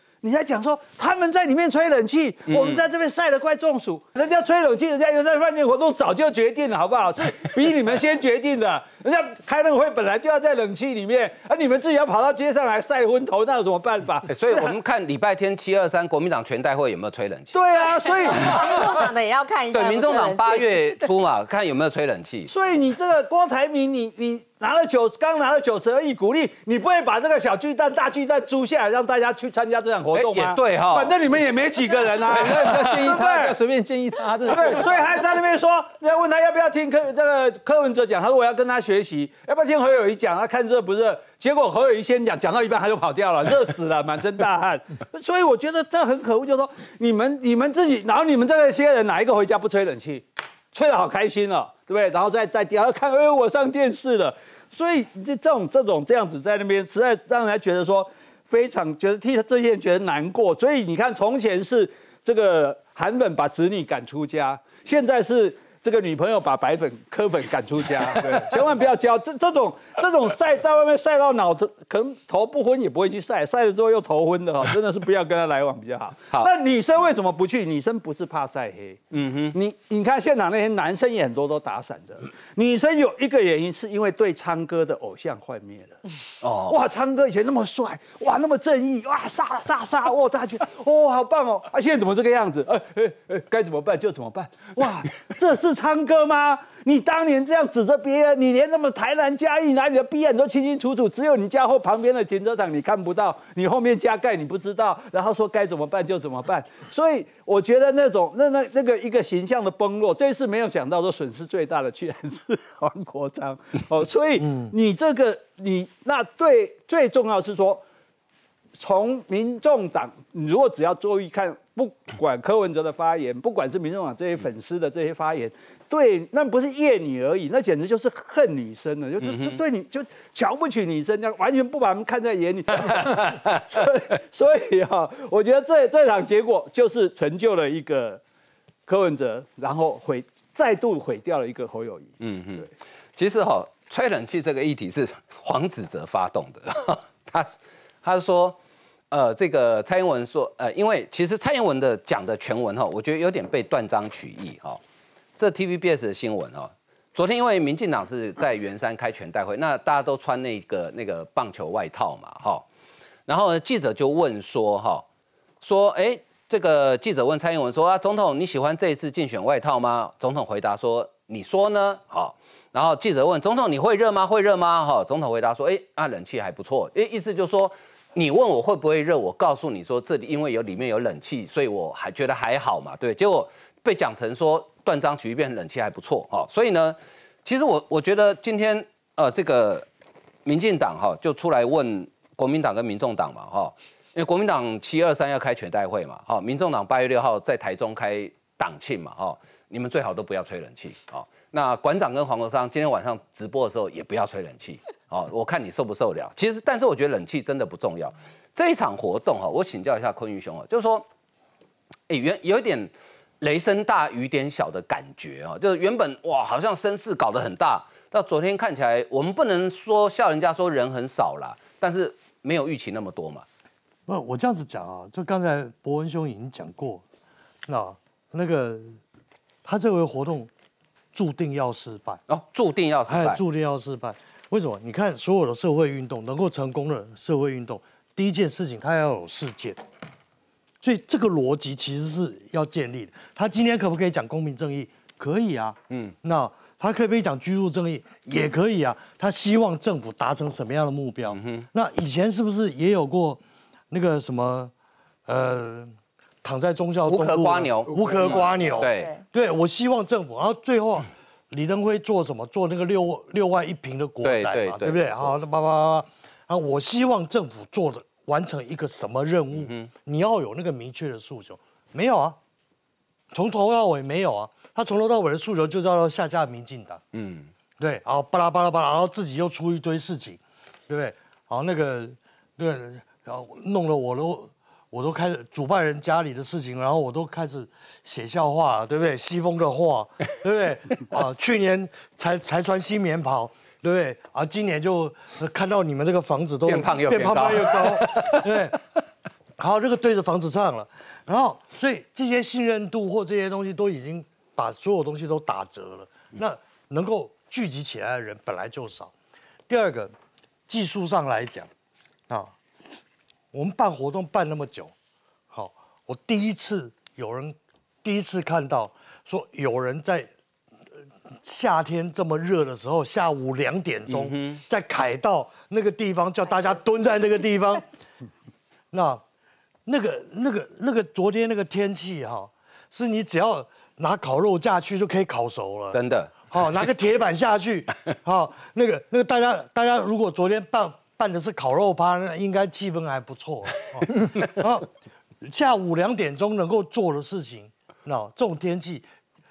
你在讲说他们在里面吹冷气，我们在这边晒得快中暑。人家吹冷气，人家又在饭店活动，早就决定了，好不好？是比你们先决定的。人家开那个会本来就要在冷气里面，而你们自己要跑到街上来晒昏头，那有什么办法？所以我们看礼拜天七二三国民党全代会有没有吹冷气？对啊，所以民众党的也要看一下。对，民众党八月初嘛，看有没有吹冷气。所以你这个郭台铭，你你。拿了九，刚拿了九十二亿鼓励，你不会把这个小巨蛋、大巨蛋租下来，让大家去参加这场活动吗？也对哈，反正你们也没几个人啊，建议他，随便建议他，对对？所以还在那边说，要问他要不要听柯这个柯文哲讲，他说我要跟他学习，要不要听何友谊讲？他看热不热？结果何友谊先讲，讲到一半他就跑掉了，热死了，满身大汗。所以我觉得这很可恶，就是说你们你们自己，然后你们这些人哪一个回家不吹冷气？吹得好开心哦，对不对？然后再再第二看，哎，我上电视了。所以这这种这种这样子在那边，实在让人家觉得说非常觉得替这些人觉得难过。所以你看，从前是这个韩粉把子女赶出家，现在是。这个女朋友把白粉磕粉赶出家，对，千万不要交这这种这种晒在外面晒到脑头，可能头不昏也不会去晒，晒了之后又头昏的哈，真的是不要跟他来往比较好。好，那女生为什么不去？女生不是怕晒黑，嗯哼，你你看现场那些男生也很多都打伞的，女生有一个原因是因为对昌哥的偶像幻灭了。哦，哇，昌哥以前那么帅，哇，那么正义，哇，杀杀杀，哇，大家觉得哦好棒哦，啊，现在怎么这个样子？哎哎哎，该怎么办就怎么办？哇，这是。唱歌吗？你当年这样指着别人，你连那么台南嘉义哪里的逼案都清清楚楚，只有你家后旁边的停车场你看不到，你后面加盖你不知道，然后说该怎么办就怎么办。所以我觉得那种那那那个一个形象的崩落，这次没有想到说损失最大的居然是黄国昌 哦。所以你这个你那对最重要是说，从民众党，你如果只要注意看。不管柯文哲的发言，不管是民众党这些粉丝的这些发言，对，那不是厌你而已，那简直就是恨女生了，就就对你就瞧不起女生，这样完全不把他们看在眼里。所以，所以哈，我觉得这这场结果就是成就了一个柯文哲，然后毁再度毁掉了一个侯友谊。嗯嗯，对。其实哈，吹冷气这个议题是黄子哲发动的，他他说。呃，这个蔡英文说，呃，因为其实蔡英文的讲的全文哈，我觉得有点被断章取义哈。这 TVBS 的新闻哈，昨天因为民进党是在圆山开全代会，那大家都穿那个那个棒球外套嘛哈，然后记者就问说哈，说哎，这个记者问蔡英文说啊，总统你喜欢这一次竞选外套吗？总统回答说，你说呢？好，然后记者问总统你会热吗？会热吗？哈，总统回答说，哎，啊冷气还不错，哎，意思就是说。你问我会不会热？我告诉你说，这里因为有里面有冷气，所以我还觉得还好嘛。对，结果被讲成说断章取义，变冷气还不错哦。所以呢，其实我我觉得今天呃这个民进党哈就出来问国民党跟民众党嘛哈，因为国民党七二三要开全代会嘛，哈，民众党八月六号在台中开党庆嘛，哈，你们最好都不要吹冷气啊。那馆长跟黄国昌今天晚上直播的时候也不要吹冷气。哦，我看你受不受了。其实，但是我觉得冷气真的不重要。这一场活动哈，我请教一下坤宇兄啊，就是说，哎，原有一点雷声大雨点小的感觉啊，就是原本哇，好像声势搞得很大，到昨天看起来，我们不能说笑人家说人很少啦，但是没有预期那么多嘛。不，我这样子讲啊，就刚才博文兄已经讲过，那那个他这回活动注定要失败哦，注定要失败，注定要失败。为什么？你看所有的社会运动能够成功的社会运动，第一件事情它要有事件，所以这个逻辑其实是要建立的。他今天可不可以讲公平正义？可以啊，嗯，那他可不可以讲居住正义？也可以啊。他希望政府达成什么样的目标？那以前是不是也有过那个什么呃，躺在忠孝无壳瓜牛，无壳瓜牛？对，对我希望政府，然后最后。李登辉做什么？做那个六六万一平的国宅嘛，对不对？好，那叭叭叭啊！我希望政府做的完成一个什么任务？你要有那个明确的诉求，没有啊？从头到尾没有啊？他从头到尾的诉求就是要下架民进党。嗯，对，然后巴拉巴拉巴拉，然后自己又出一堆事情，对不对？好，那个对，然后弄了我都。我都开始主办人家里的事情，然后我都开始写笑话了，对不对？西风的话，对不对？啊，去年才才穿新棉袍，对不对？啊，今年就看到你们这个房子都变胖又变胖又高，对。好，这个对着房子唱了，然后所以这些信任度或这些东西都已经把所有东西都打折了。那能够聚集起来的人本来就少。第二个，技术上来讲，啊，我们办活动办那么久，好，我第一次有人第一次看到说有人在呃夏天这么热的时候，下午两点钟在凯道那个地方叫大家蹲在那个地方，那那个那个那个昨天那个天气哈，是你只要拿烤肉架去就可以烤熟了，真的。好、拿个铁板下去，好、那个那个大家大家如果昨天办办的是烤肉趴，那应该气氛还不错。哦然后 下午两点钟能够做的事情，那这种天气，